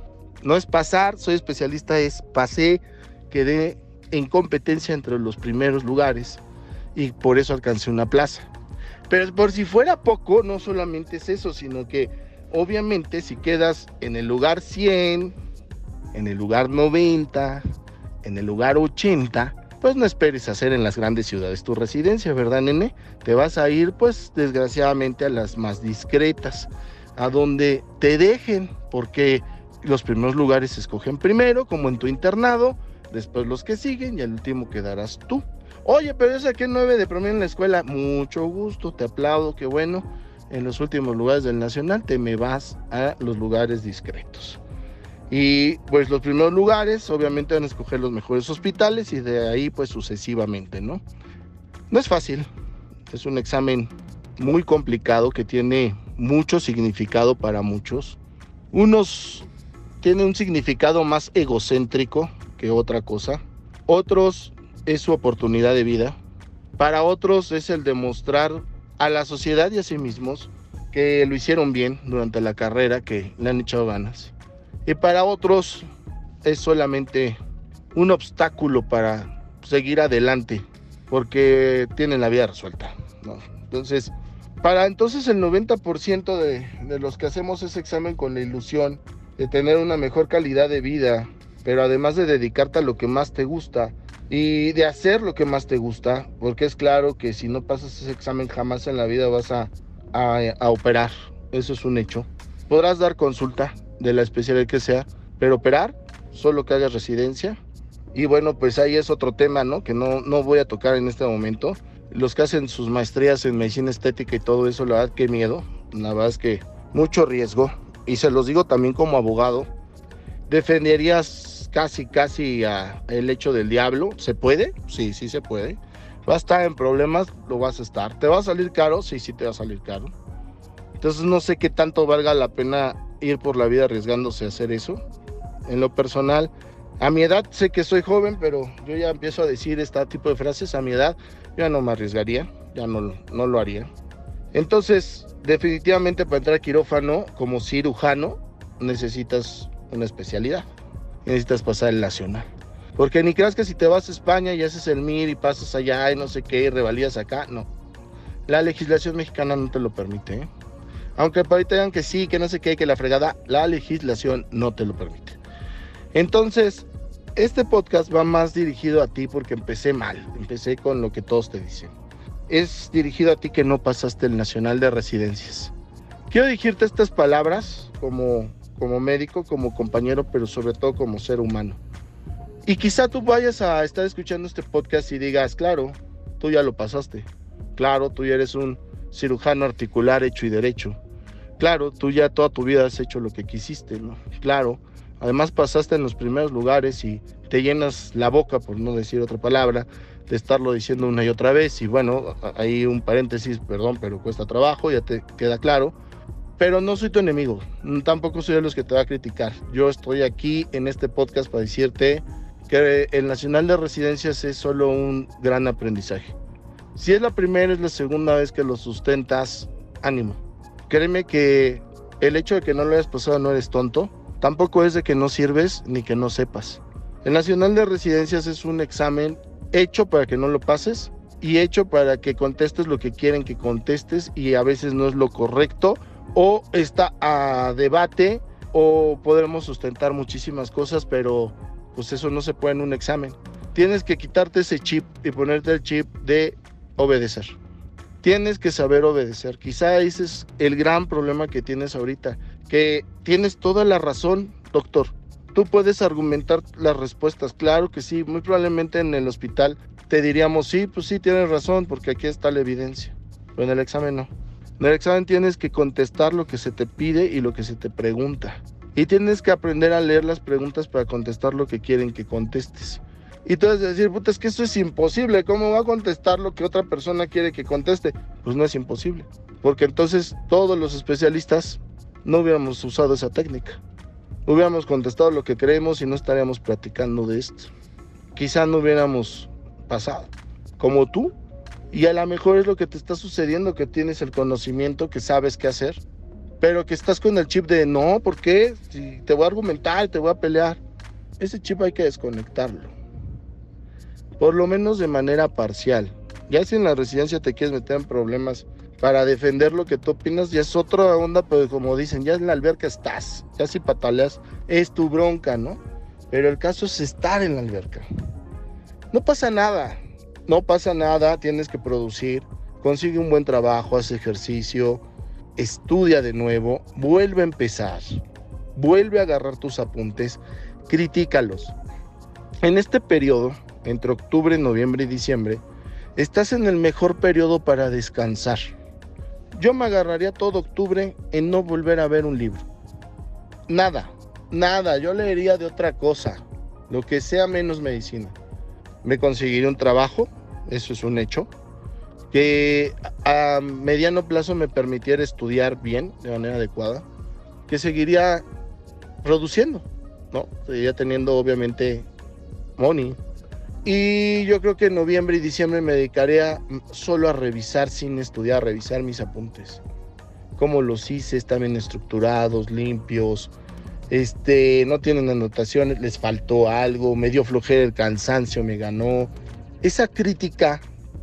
No es pasar, soy especialista, es pasé, quedé en competencia entre los primeros lugares y por eso alcancé una plaza. Pero por si fuera poco, no solamente es eso, sino que obviamente si quedas en el lugar 100, en el lugar 90, en el lugar 80, pues no esperes hacer en las grandes ciudades tu residencia, ¿verdad, nene? Te vas a ir, pues, desgraciadamente a las más discretas, a donde te dejen, porque los primeros lugares se escogen primero, como en tu internado, después los que siguen y al último quedarás tú. Oye, pero yo saqué 9 de promedio en la escuela, mucho gusto, te aplaudo, qué bueno. En los últimos lugares del nacional te me vas a los lugares discretos. Y pues los primeros lugares obviamente van a escoger los mejores hospitales y de ahí pues sucesivamente, ¿no? No es fácil, es un examen muy complicado que tiene mucho significado para muchos. Unos tienen un significado más egocéntrico que otra cosa. Otros es su oportunidad de vida. Para otros es el demostrar a la sociedad y a sí mismos que lo hicieron bien durante la carrera, que le han echado ganas. Y para otros es solamente un obstáculo para seguir adelante porque tienen la vida resuelta. Entonces, para entonces el 90% de, de los que hacemos ese examen con la ilusión de tener una mejor calidad de vida, pero además de dedicarte a lo que más te gusta y de hacer lo que más te gusta, porque es claro que si no pasas ese examen jamás en la vida vas a, a, operar, eso es un hecho. Podrás dar consulta de la especialidad que sea, pero operar, solo que hagas residencia. Y bueno, pues ahí es otro tema, ¿no? Que no, no voy a tocar en este momento. Los que hacen sus maestrías en medicina estética y todo eso, la verdad, qué miedo. La verdad es que mucho riesgo. Y se los digo también como abogado. ¿Defenderías casi, casi a el hecho del diablo? ¿Se puede? Sí, sí se puede. ¿Va a estar en problemas? Lo vas a estar. ¿Te va a salir caro? Sí, sí te va a salir caro. Entonces no sé qué tanto valga la pena ir por la vida arriesgándose a hacer eso. En lo personal, a mi edad sé que soy joven, pero yo ya empiezo a decir este tipo de frases. A mi edad ya no me arriesgaría, ya no, no lo haría. Entonces, definitivamente para entrar a quirófano como cirujano necesitas una especialidad. Necesitas pasar el nacional. Porque ni creas que si te vas a España y haces el MIR y pasas allá y no sé qué y revalías acá, no. La legislación mexicana no te lo permite. ¿eh? Aunque para ahorita digan que sí, que no sé qué, que la fregada, la legislación no te lo permite. Entonces, este podcast va más dirigido a ti porque empecé mal, empecé con lo que todos te dicen. Es dirigido a ti que no pasaste el Nacional de Residencias. Quiero dirigirte estas palabras como, como médico, como compañero, pero sobre todo como ser humano. Y quizá tú vayas a estar escuchando este podcast y digas, claro, tú ya lo pasaste. Claro, tú ya eres un cirujano articular hecho y derecho. Claro, tú ya toda tu vida has hecho lo que quisiste, ¿no? Claro, además pasaste en los primeros lugares y te llenas la boca, por no decir otra palabra, de estarlo diciendo una y otra vez. Y bueno, hay un paréntesis, perdón, pero cuesta trabajo, ya te queda claro. Pero no soy tu enemigo, tampoco soy de los que te va a criticar. Yo estoy aquí en este podcast para decirte que el Nacional de Residencias es solo un gran aprendizaje. Si es la primera, es la segunda vez que lo sustentas, ánimo. Créeme que el hecho de que no lo hayas pasado no eres tonto, tampoco es de que no sirves ni que no sepas. El Nacional de Residencias es un examen hecho para que no lo pases y hecho para que contestes lo que quieren que contestes y a veces no es lo correcto o está a debate o podremos sustentar muchísimas cosas, pero pues eso no se puede en un examen. Tienes que quitarte ese chip y ponerte el chip de obedecer. Tienes que saber obedecer. Quizá ese es el gran problema que tienes ahorita, que tienes toda la razón, doctor. Tú puedes argumentar las respuestas, claro que sí, muy probablemente en el hospital te diríamos, sí, pues sí, tienes razón, porque aquí está la evidencia, pero en el examen no. En el examen tienes que contestar lo que se te pide y lo que se te pregunta. Y tienes que aprender a leer las preguntas para contestar lo que quieren que contestes. Y a decir, puta, es que eso es imposible. ¿Cómo va a contestar lo que otra persona quiere que conteste? Pues no es imposible. Porque entonces todos los especialistas no hubiéramos usado esa técnica. Hubiéramos contestado lo que creemos y no estaríamos platicando de esto. Quizá no hubiéramos pasado. Como tú. Y a lo mejor es lo que te está sucediendo, que tienes el conocimiento, que sabes qué hacer pero que estás con el chip de no, ¿por qué? Si te voy a argumentar, te voy a pelear. Ese chip hay que desconectarlo. Por lo menos de manera parcial. Ya si en la residencia te quieres meter en problemas para defender lo que tú opinas, ya es otra onda, pero como dicen, ya en la alberca estás. Ya si pataleas, es tu bronca, ¿no? Pero el caso es estar en la alberca. No pasa nada. No pasa nada, tienes que producir, consigue un buen trabajo, haz ejercicio, estudia de nuevo, vuelve a empezar, vuelve a agarrar tus apuntes, critícalos. En este periodo, entre octubre, noviembre y diciembre, estás en el mejor periodo para descansar. Yo me agarraría todo octubre en no volver a ver un libro. Nada, nada, yo leería de otra cosa, lo que sea menos medicina. Me conseguiría un trabajo, eso es un hecho que a mediano plazo me permitiera estudiar bien, de manera adecuada, que seguiría produciendo, ¿no? Seguiría teniendo obviamente money. Y yo creo que en noviembre y diciembre me dedicaría solo a revisar sin estudiar, a revisar mis apuntes. Cómo los hice, están bien estructurados, limpios, este, no tienen anotaciones, les faltó algo, me dio flojera el cansancio, me ganó. Esa crítica